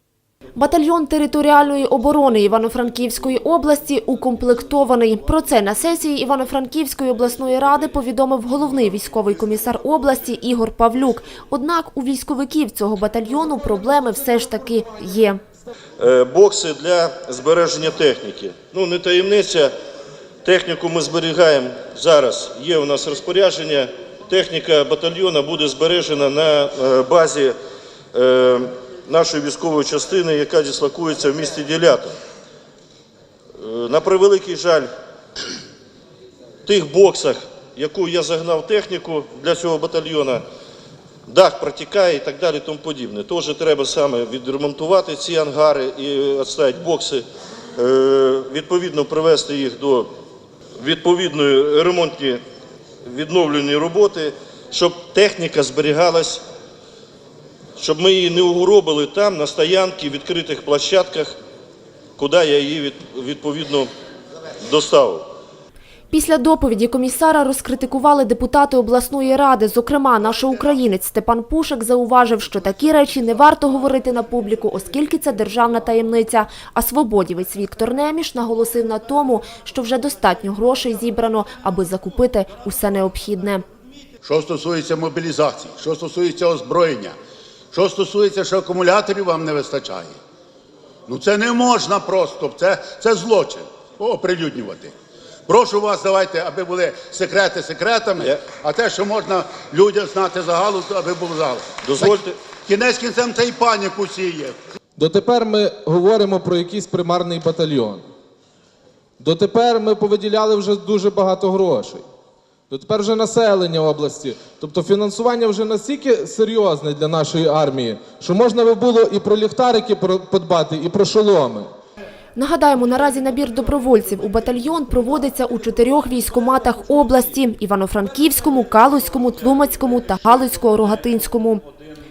Батальйон територіальної оборони Івано-Франківської області укомплектований. Про це на сесії Івано-Франківської обласної ради повідомив головний військовий комісар області Ігор Павлюк. Однак у військовиків цього батальйону проблеми все ж таки є. Е, бокси для збереження техніки. Ну, не таємниця, техніку ми зберігаємо зараз. Є у нас розпорядження. Техніка батальйону буде збережена на е, базі е, нашої військової частини, яка дислокується в місті Ділятин. Е, На превеликий жаль, в тих боксах, яку я загнав техніку для цього батальйону, дах протікає і так далі, тому подібне. Тож треба саме відремонтувати ці ангари і відставити бокси, е, відповідно привести їх до відповідної ремонтні відновлені роботи, щоб техніка зберігалась, щоб ми її не угробили там, на стоянки, відкритих площадках, куди я її від- відповідно доставив. Після доповіді комісара розкритикували депутати обласної ради. Зокрема, наш українець Степан Пушик зауважив, що такі речі не варто говорити на публіку, оскільки це державна таємниця. А свободівець Віктор Неміш наголосив на тому, що вже достатньо грошей зібрано, аби закупити усе необхідне. Що стосується мобілізації, що стосується озброєння, що стосується, що акумуляторів вам не вистачає. Ну це не можна просто, це, це злочин оприлюднювати. Прошу вас, давайте, аби були секрети секретами, Я- а те, що можна людям знати загалу, то аби було загалу. Дозвольте. Так, Кінець кінцем це і паніку сіє. Дотепер ми говоримо про якийсь примарний батальйон. Дотепер ми повиділяли вже дуже багато грошей. Дотепер вже населення області. Тобто фінансування вже настільки серйозне для нашої армії, що можна би було і про ліхтарики подбати, і про шоломи. Нагадаємо, наразі набір добровольців у батальйон проводиться у чотирьох військоматах області – Івано-Франківському, Калузькому, Тлумацькому та Галицько-Рогатинському.